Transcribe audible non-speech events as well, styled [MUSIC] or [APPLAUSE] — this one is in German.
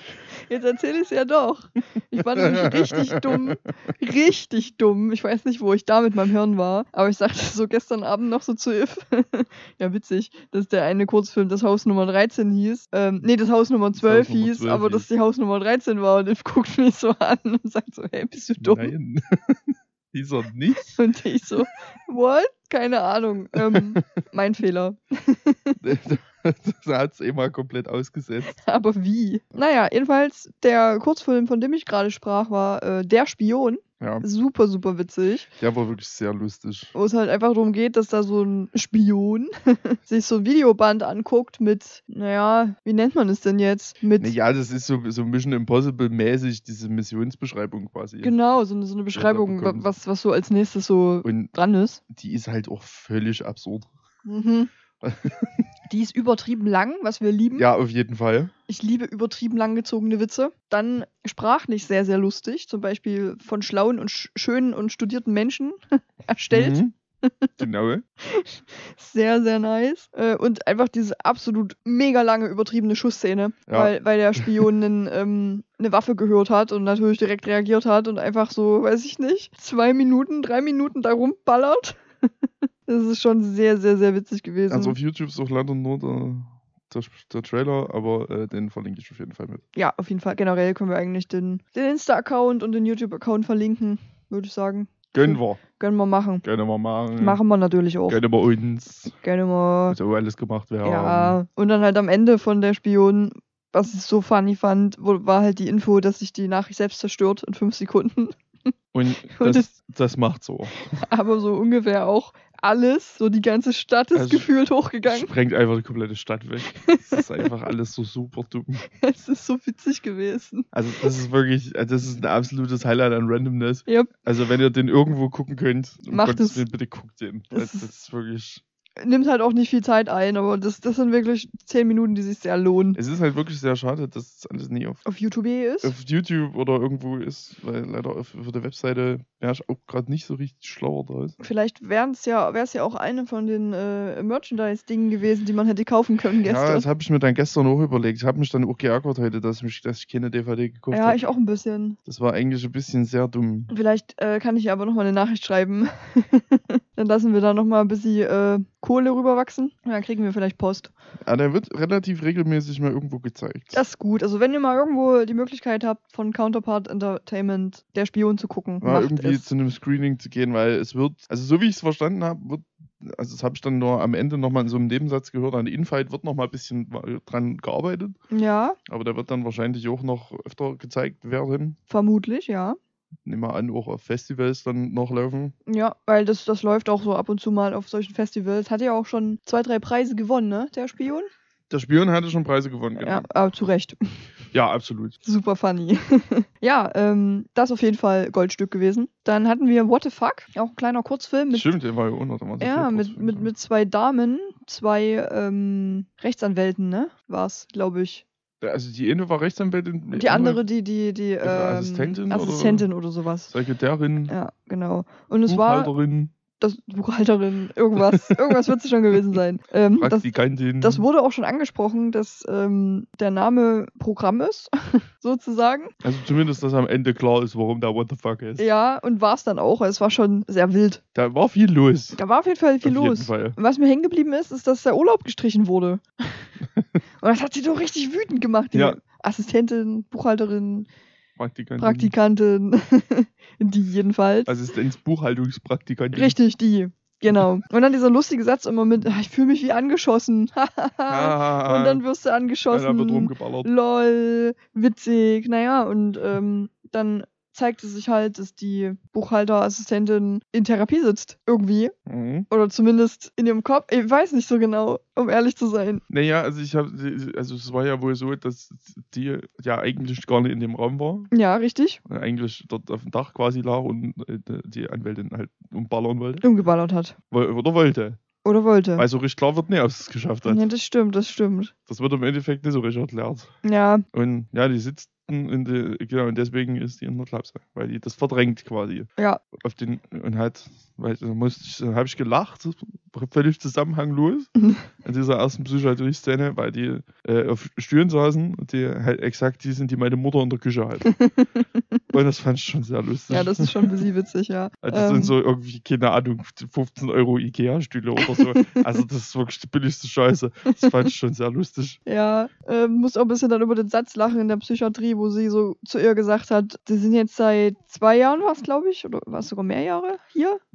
Jetzt erzähle ich es ja doch. Ich war nämlich richtig dumm. Richtig dumm. Ich weiß nicht, wo ich da mit meinem Hirn war, aber ich sagte so gestern Abend noch so zu If. [LAUGHS] ja, witzig, dass der eine Kurzfilm das Haus Nummer 13 hieß. Ähm, nee, das Haus Nummer 12 Haus Nummer hieß, 12 aber hieß. dass die Haus Nummer 13 war und If guckt mich so an und sagt so, hey, bist [LAUGHS] du dumm? Nein. [LAUGHS] Dieser nicht. [LAUGHS] Und ich so, what? Keine Ahnung. Ähm, mein Fehler. da hat es eh mal komplett ausgesetzt. [LAUGHS] Aber wie? Naja, jedenfalls, der Kurzfilm, von dem ich gerade sprach, war äh, Der Spion. Ja, Super, super witzig. der war wirklich sehr lustig. Wo es halt einfach darum geht, dass da so ein Spion [LAUGHS] sich so ein Videoband anguckt mit, naja, wie nennt man es denn jetzt? Mit, Ja, das ist so, so Mission Impossible-mäßig, diese Missionsbeschreibung quasi. genau, so eine, so eine Beschreibung, wa- bekommen. was, was so als nächstes so Und dran ist. [LAUGHS] die ist halt auch völlig absurd. Mhm. Die ist übertrieben lang, was wir lieben. Ja, auf jeden Fall. Ich liebe übertrieben langgezogene Witze. Dann sprachlich sehr, sehr lustig. Zum Beispiel von schlauen und sch schönen und studierten Menschen [LAUGHS] erstellt. Mhm. Genau. Sehr, sehr nice. Äh, und einfach diese absolut mega lange übertriebene Schussszene, Ja. weil, weil der Spion einen, [LAUGHS] ähm, eine Waffe gehört hat und natürlich direkt reagiert hat und einfach so, weiß ich nicht, zwei Minuten, drei Minuten da rumballert. [LAUGHS] das ist schon sehr, sehr, sehr witzig gewesen. Also auf YouTube ist auch leider nur der, der, der Trailer, aber äh, den verlinke ich auf jeden Fall mit. ja, auf jeden Fall. Generell können wir eigentlich den, den Insta-Account und den YouTube-Account verlinken, würde ich sagen. Gönnen wir. Können wir machen. Gönnen wir machen. Machen wir natürlich auch. Gönnen wir uns. Gerne mal. Also alles gemacht werden. Ja, und dann halt am Ende von der Spion, was ich so funny fand, wo- war halt die Info, dass sich die Nachricht selbst zerstört in fünf Sekunden. [LAUGHS] Und Und das, das macht so. Aber so ungefähr auch alles, so die ganze Stadt ist Also- gefühlt [LAUGHS] hochgegangen. Sprengt einfach die komplette Stadt weg. Das ist einfach alles so super dumm. Es ist so witzig gewesen. Also das ist wirklich, also das ist ein absolutes Highlight an Randomness. Ja, Also wenn ihr den irgendwo gucken könnt, um Macht Gottes es. Willen, bitte guckt den. Das Das, ist- das ist wirklich. nimmt halt auch nicht viel Zeit ein, aber das, das sind wirklich zehn Minuten, die sich sehr lohnen. Es ist halt wirklich sehr schade, dass das alles nie auf, Auf YouTube ist. auf YouTube oder irgendwo ist, weil leider auf, auf der Webseite wäre ich auch gerade nicht so richtig schlauer draus. Vielleicht wäre es ja, wär's ja auch eine von den äh, Merchandise-Dingen gewesen, die man hätte kaufen können Ja, gestern. das habe ich mir dann gestern auch überlegt. Ich habe mich dann auch geärgert heute, dass, mich, dass ich keine DVD gekauft ja habe. ich auch ein bisschen. Das war eigentlich ein bisschen sehr dumm. Vielleicht äh, kann ich ihr aber nochmal eine Nachricht schreiben. [LAUGHS] dann lassen wir da nochmal ein bisschen äh, Kohle rüberwachsen. Und dann kriegen wir vielleicht Post. Aber Ah, der wird relativ regelmäßig mal irgendwo gezeigt. Das ist gut. Also wenn ihr mal irgendwo die Möglichkeit habt, von Counterpart Entertainment der Spion zu gucken, mal macht irgendwie es. zu einem Screening zu gehen, weil es wird, also so wie ich es verstanden habe, wird, also das habe ich dann nur am Ende nochmal in so einem Nebensatz gehört, an Infight wird nochmal ein bisschen dran gearbeitet, Ja, aber der wird dann wahrscheinlich auch noch öfter gezeigt werden. vermutlich, ja. Nehmen wir an, auch auf Festivals dann noch laufen. Ja, weil das, das läuft auch so ab und zu mal auf solchen Festivals. Hat ja auch schon zwei, drei Preise gewonnen, ne, der Spion? Der Spion hatte schon Preise gewonnen, genau. Ja, Ja, aber zu Recht. [LAUGHS] absolut. Super funny. [LAUGHS] ja, ähm, das auf jeden Fall Goldstück gewesen. Dann hatten wir What the Fuck, auch ein kleiner Kurzfilm mit Stimmt, der war ja auch noch. da waren so Ja, viele mit, Kurzfilme. mit, mit zwei Damen, zwei ähm, Rechtsanwälten, ne? War's, glaube ich. Der- Also die eine war Rechtsanwältin. Die andere, die, die, die ähm, Ihre Assistentin oder- Assistentin oder sowas. Sekretärin, Ja, genau. Und es war Buchhalterin, das Buchhalterin, [LAUGHS] irgendwas. irgendwas wird es schon gewesen sein. Ähm, das, Praktikantin. das wurde auch schon angesprochen, dass ähm, der Name Programm ist, [LAUGHS] sozusagen. also zumindest, dass am Ende klar ist, warum da What the fuck ist. Ja, und war es dann auch. Es war schon sehr wild. Da war viel los. Da war auf jeden Fall viel Auf jeden los. Fall. Und Was mir hängen geblieben ist, ist, dass der Urlaub gestrichen [LAUGHS] wurde. und das hat sie doch richtig wütend gemacht, die Ja. Assistentin, Buchhalterin, Praktikantin. Praktikantin, [LAUGHS] die jedenfalls. Assistenz Buchhaltungspraktikantin. Richtig, die. Genau. Und dann dieser lustige Satz immer mit, "Ah, ich fühle mich wie angeschossen. [LAUGHS] Ah, und dann wirst du ja, da wird angeschossen. rumgeballert. Lol, witzig. Naja, und ähm, dann zeigte sich halt, dass die Buchhalterassistentin in Therapie sitzt. Irgendwie. Mhm. Oder zumindest in ihrem Kopf. Ich weiß nicht so genau, um ehrlich zu sein. Naja, also ich habe, also es war ja wohl so, dass die ja eigentlich gar nicht in dem Raum war, Ja, richtig. eigentlich äh, dort auf dem Dach quasi lag und äh, die Anwältin halt umballern wollte. Umgeballert hat. Woll- Oder wollte. Oder wollte. Weil so richtig klar wird nicht, ob sie es geschafft hat. ja, das stimmt, das stimmt. Das wird im Endeffekt nicht so richtig erklärt. Ja, Und ja, die sitzen in der, genau, und deswegen ist die in der Klapse, weil die das verdrängt quasi. Ja. Auf den, und halt, weil da musste ich, dann habe ich gelacht, völlig zusammenhanglos, Mhm. in dieser ersten Psychiatrie-Szene, weil die äh, auf Stühlen saßen und die halt exakt die sind, die meine Mutter in der Küche [LAUGHS] hat. und das fand ich schon sehr lustig. ja, das ist schon für sie witzig, ja. [LAUGHS] Also das Ähm, sind so irgendwie, keine Ahnung, 15 Euro Ikea-Stühle [LAUGHS] oder so. Also das ist wirklich die billigste Scheiße. Das fand ich schon sehr lustig. Ja, ähm, muss auch ein bisschen dann über den Satz lachen in der Psychiatrie, wo sie so zu ihr gesagt hat, sie sind jetzt seit zwei Jahren, war es glaube ich, oder war es sogar mehr Jahre hier